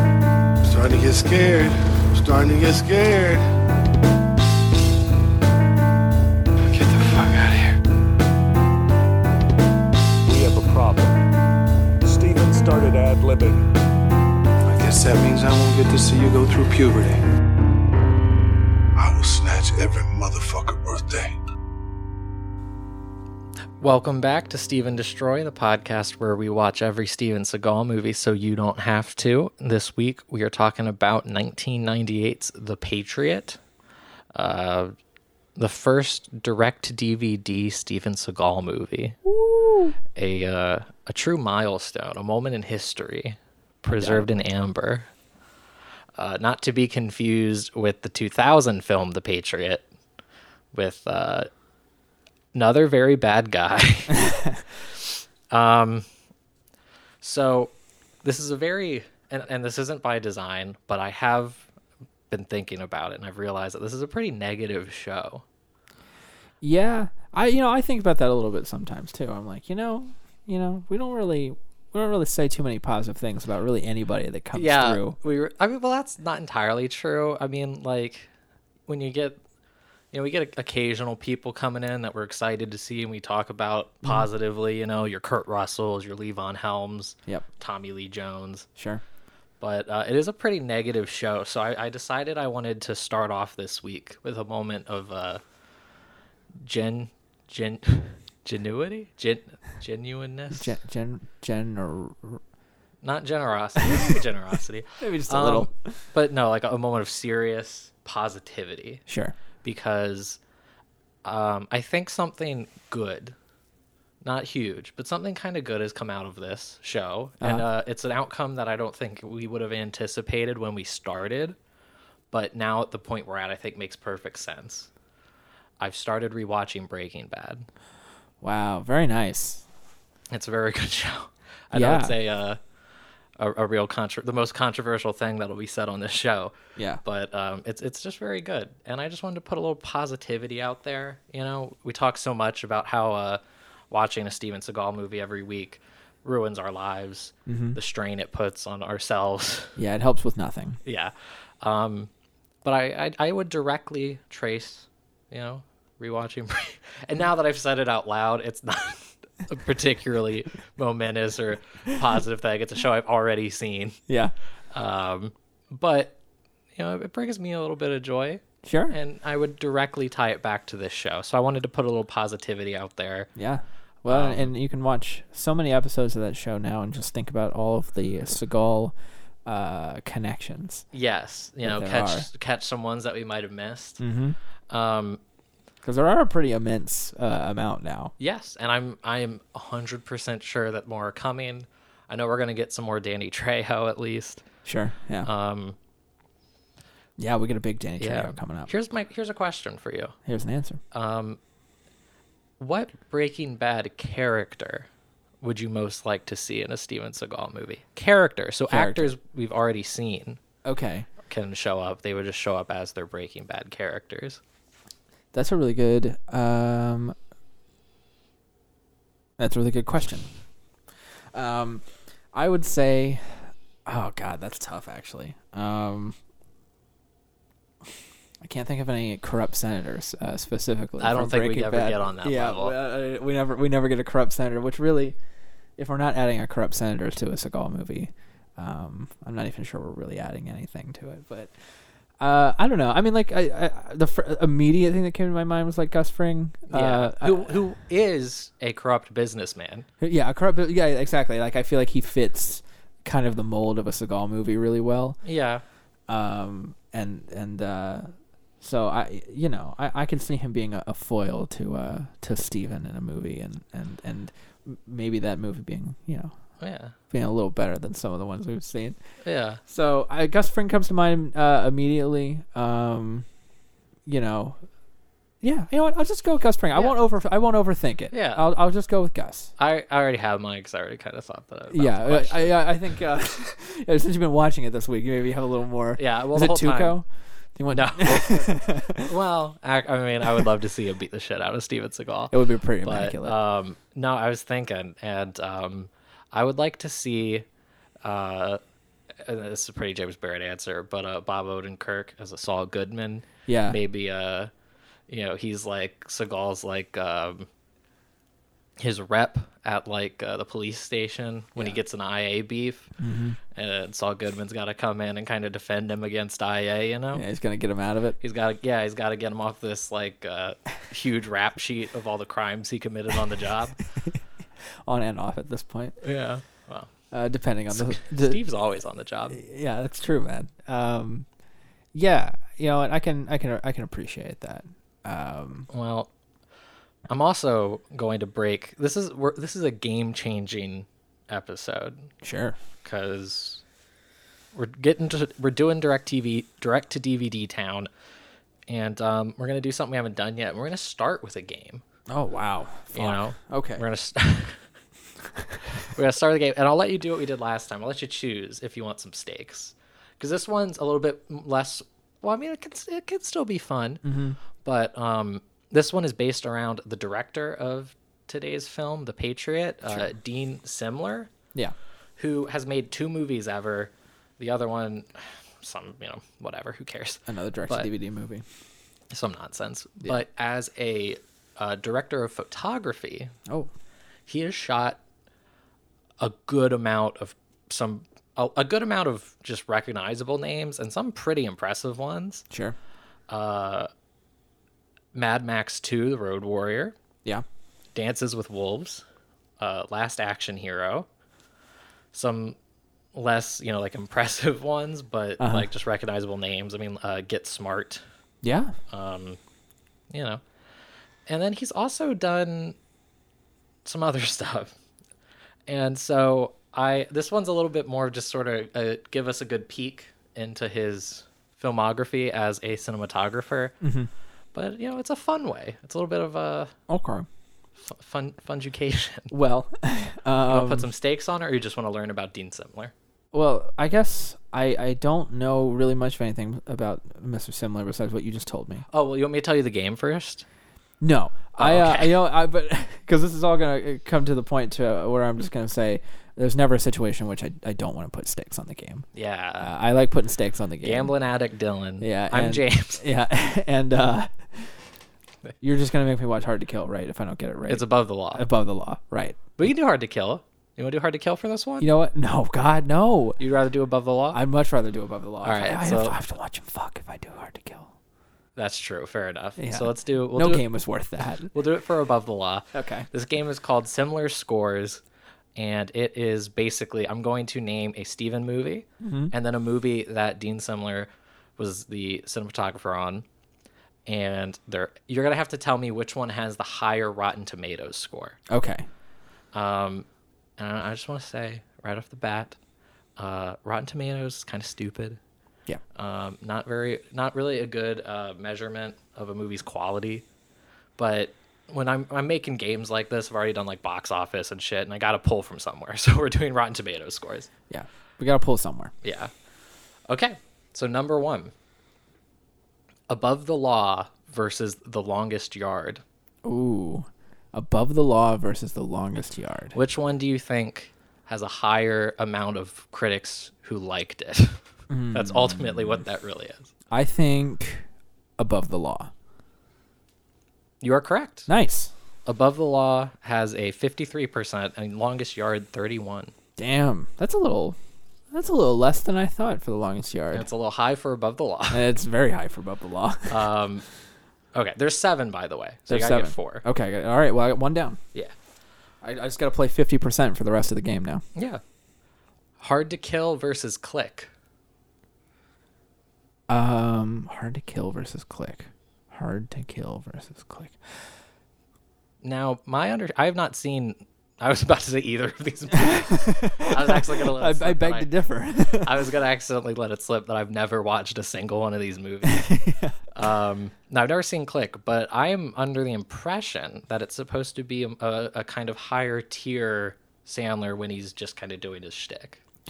I'm starting to get scared. I'm starting to get scared. Get the fuck out of here. We have a problem. Steven started ad libbing. I guess that means I won't get to see you go through puberty. I will snatch every motherfucker birthday. Welcome back to Steven Destroy, the podcast where we watch every Steven Seagal movie so you don't have to. This week we are talking about 1998's The Patriot, uh, the first direct to DVD Steven Seagal movie. A, uh, a true milestone, a moment in history, preserved in amber. Uh, not to be confused with the 2000 film The Patriot, with uh, another very bad guy. um, so this is a very and, and this isn't by design, but I have been thinking about it and I've realized that this is a pretty negative show. Yeah, I you know I think about that a little bit sometimes too. I'm like, you know, you know, we don't really we don't really say too many positive things about really anybody that comes through. we were. I mean, well, that's not entirely true. I mean, like when you get, you know, we get occasional people coming in that we're excited to see, and we talk about positively. You know, your Kurt Russells, your Levon Helms, Yep. Tommy Lee Jones. Sure. but uh, it is a pretty negative show. So I, I decided I wanted to start off this week with a moment of uh, gen, gen, genuity, gen, genuineness, Gen gen gen or not generosity, generosity, maybe just a Um, little. but no, like a, a moment of serious positivity Sure. because um, I think something good, not huge, but something kind of good has come out of this show, and uh, it's an outcome that I don't think we would have anticipated when we started, but now at the point we're at, I think makes perfect sense. I've started rewatching Breaking Bad. Wow. Very nice. It's a very good show. I know Yeah. it's a uh, a, a real contro- the most controversial thing that'll be said on this show. Yeah. But um, it's it's just very good, and I just wanted to put a little positivity out there. You know, we talk so much about how uh, watching a Steven Seagal movie every week ruins our lives, Mm-hmm. the strain it puts on ourselves. Yeah, it helps with nothing. yeah, um, but I, I I would directly trace, you know, rewatching, and now that I've said it out loud, it's not. A particularly momentous or positive thing. It's a show I've already seen Yeah. um, but you know it brings me a little bit of joy Sure. and i would directly tie it back to this show so i wanted to put a little positivity out there Yeah. Well, and you can watch so many episodes of that show now and just think about all of the Seagal uh, connections. yes you know there catch catch some ones that we might have missed um, Because there are a pretty immense uh, amount now. yes and i'm i'm 100% sure that more are coming i know we're going to get some more danny trejo at least Sure. Yeah. um, yeah, we get a big Danny Trejo yeah Uh, coming up. here's my here's a question for you Here's an answer. what Breaking Bad character would you most like to see in a Steven Seagal movie? Character. So Character. actors we've already seen okay. can show up. They would just show up as their Breaking Bad characters. That's a really good. Um, that's a really good question. Um, I would say, oh god, that's tough actually. Um, I can't think of any corrupt senators uh, specifically. I don't from think we Breaking ever Bad. get on that yeah, level. uh, we never we never get a corrupt senator, which really, if we're not adding a corrupt senator to a Seagal movie, um, I'm not even sure we're really adding anything to it, but. Uh, I don't know. I mean, like, I, I the fir- immediate thing that came to my mind was like Gus Fring. Uh, I- who who is a corrupt businessman? yeah, a corrupt. Yeah, exactly. Like, I feel like he fits kind of the mold of a Seagal movie really well. Yeah. Um, and and uh, so I, you know, I, I can see him being a, a foil to uh to Steven in a movie, and and and m- maybe that movie being you know Yeah. being a little better than some of the ones we've seen. Yeah. So I Gus Fring comes to mind uh, immediately. Um, you know, yeah. You know what? I'll just go with Gus Fring. I won't over. I won't overthink it. Yeah. I'll I'll just go with Gus. I, I already have mine because I already kind of thought that. that was yeah. a uh, question. I I I think uh, yeah, since you've been watching it this week, you maybe have a little more. yeah. Well, Is the it whole Tuco? time- They went. No. well, I, I mean, I would love to see him beat the shit out of Steven Seagal. It would be pretty but immaculate. um, no, I was thinking, and um, I would like to see. Uh, and this is a pretty James Barrett answer, but uh, Bob Odenkirk as a Saul Goodman. Yeah. maybe uh, you know, he's like Seagal's like um, his rep at like uh, the police station when he gets an IA beef, Mm-hmm. and Saul Goodman's got to come in and kind of defend him against IA. You know, yeah, he's gonna get him out of it. He's got to, yeah, he's got to get him off this like uh, huge rap sheet of all the crimes he committed on the job. on and off at this point, yeah. Well, uh, depending on the, the Steve's always on the job. Yeah, that's true, man. Um, yeah, you know, and I can, I can, I can appreciate that. Um, Well, I'm also going to break. This is we're, this is a game changing episode sure. because we're getting to we're doing direct TV direct to DVD town, and um, we're gonna do something we haven't done yet. We're gonna start with a game. Oh wow. Fuck. You know, Okay. We're gonna st- we're gonna start the game, and I'll let you do what we did last time. I'll let you choose if you want some stakes, because this one's a little bit m- less. Well, I mean, it can s- it can still be fun, but um, this one is based around the director of today's film, The Patriot, uh, Dean Simler, Yeah. who has made two movies ever. The other one, some you know, whatever. Who cares? Another direct But- to DVD movie. Some nonsense. But as a uh, director of photography, Oh. he has shot a good amount of some a, a good amount of just recognizable names and some pretty impressive ones. Sure. Mad Max 2, The Road Warrior, Yeah. Dances with Wolves, uh, Last Action Hero, some less, you know, like impressive ones, but like just recognizable names. I mean, uh, Get Smart, Yeah. you know. And then he's also done some other stuff. And so I this one's a little bit more just sort of uh give us a good peek into his filmography as a cinematographer. But you know, it's a fun way. It's a little bit of a okay. f- fun funjucation. Well, um, you want to put some stakes on it, or you just want to learn about Dean Simler? well, I guess I I don't know really much of anything about Mr. Simler besides what you just told me. Oh well, you want me to tell you the game first? No, I, uh, okay. I know, I, but because this is all gonna uh, come to the point to uh, where I'm just gonna say there's never a situation in which I, I don't want to put stakes on the game. Yeah, Uh, I like putting stakes on the game. gambling addict Dylan. Yeah, I'm and- James. Yeah, and uh, you're just gonna make me watch Hard to Kill, right? If I don't get it right, It's above the law. above the law, right? We can do hard to kill. You want to do hard to kill for this one? You know what? No, God, no. You'd rather do above the law? I'd much rather do above the law. All right, I, I so- have, I have to watch him fuck if I do Hard to Kill. That's true. Fair enough. Yeah. So let's do. We'll no do it- game is worth that. we'll do it for above the law. Okay. This game is called Similar Scores, and it is basically I'm going to name a Steven movie and then a movie that Dean Simler was the cinematographer on, and there you're gonna have to tell me which one has the higher Rotten Tomatoes score. Okay. Um, and I I just want to say right off the bat, uh, Rotten Tomatoes is kind of stupid. Yeah. um, not very not really a good uh, measurement of a movie's quality but when I'm, I'm making games like this i've already done like box office and shit and i gotta pull from somewhere so we're doing rotten tomato scores Yeah. We gotta pull somewhere. yeah okay so number one above the law versus the longest yard Ooh. Above the law versus the longest yard. which one do you think has a higher amount of critics who liked it that's ultimately what that really is I think above the law. you are correct Nice. Above the Law has a 53% and Longest Yard 31. Damn. That's a little that's a little less than I thought for the longest yard. It's a little high for Above the Law. Um, It's very high for above the law. Okay, there's seven by the way. So There's you gotta get four. Okay, good. all right. Well, I got one down. Yeah. I, I just got to play fifty percent for the rest of the game now. Yeah. Hard to Kill versus Click. Um, hard to kill versus click. Hard to kill versus click. Now, my under I have not seen I was about to say either of these movies. I was actually gonna let it I, slip I that beg to differ. I was gonna accidentally let it slip that I've never watched a single one of these movies. um, now I've never seen Click, but I am under the impression that it's supposed to be a, a, a kind of higher tier Sandler when he's just kind of doing his shtick,